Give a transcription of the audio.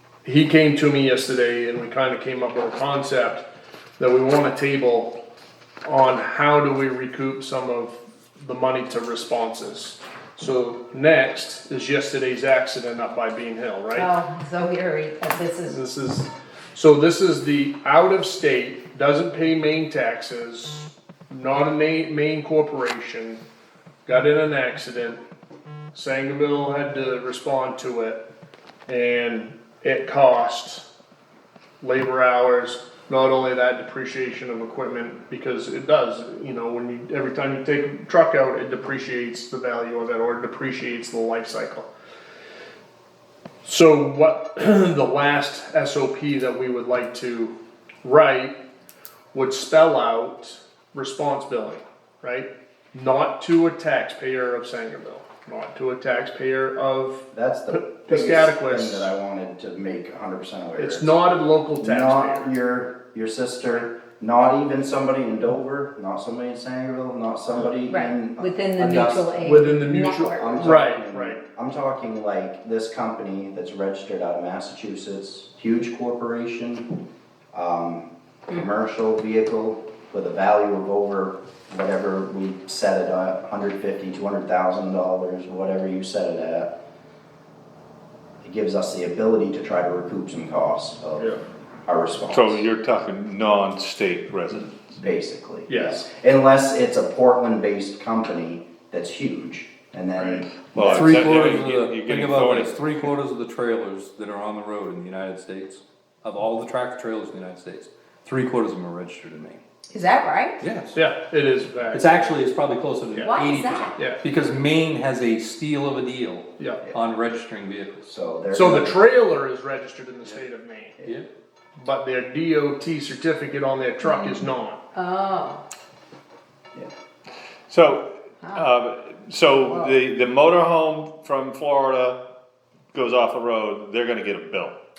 he came to me yesterday and we kind of came up with a concept that we want a table on how do we recoup some of the money to responses. So next is yesterday's accident up by Bean Hill, right? Oh, so here, we- this is, This is, so this is the out of state, doesn't pay main taxes, not a na- main corporation, got in an accident. Sangerville had to respond to it, and it cost labor hours, not only that depreciation of equipment, because it does, you know, when you, every time you take a truck out, it depreciates the value of it, or depreciates the life cycle. So what, the last SOP that we would like to write would spell out response billing, right? Not to a taxpayer of Sangerville, not to a taxpayer of, That's the Piscataquis. biggest thing that I wanted to make hundred percent aware. it's not a local Not taxpayer. your, your sister, not even somebody in Dover, not somebody in Sangerville, not somebody in. right, within the Augusta. mutual aid. Within the mutual- I'm network. talking- Right, right. I'm talking like this company that's registered out of Massachusetts, huge corporation, um, Hmm. commercial vehicle with a value of over whatever we set it at, hundred fifty, two hundred thousand dollars, whatever you set it at. It gives us the ability to try to recoup some costs Yeah. of our response. So you're talking non-state resident. Basically. Yes. Unless it's a Portland-based company that's huge, and then Well, Three except, you know, quarters of you- the, you're think getting about authority. this, three quarters of the trailers that are on the road in the United States, of all the tractor trailers in the United States, three quarters of them are registered in Maine. Is that right? Yes. Yeah, it is back, It's actually, it's probably closer to Why is eighty percent. that? yeah, Because Maine has a steal of a deal yeah. on registering vehicles. So there's. So the trailer is registered in the state of Maine, Yeah. but their DOT certificate on their truck is not. Oh, So, uh, so the, the motor home from Florida goes off the road, they're gonna get a bill.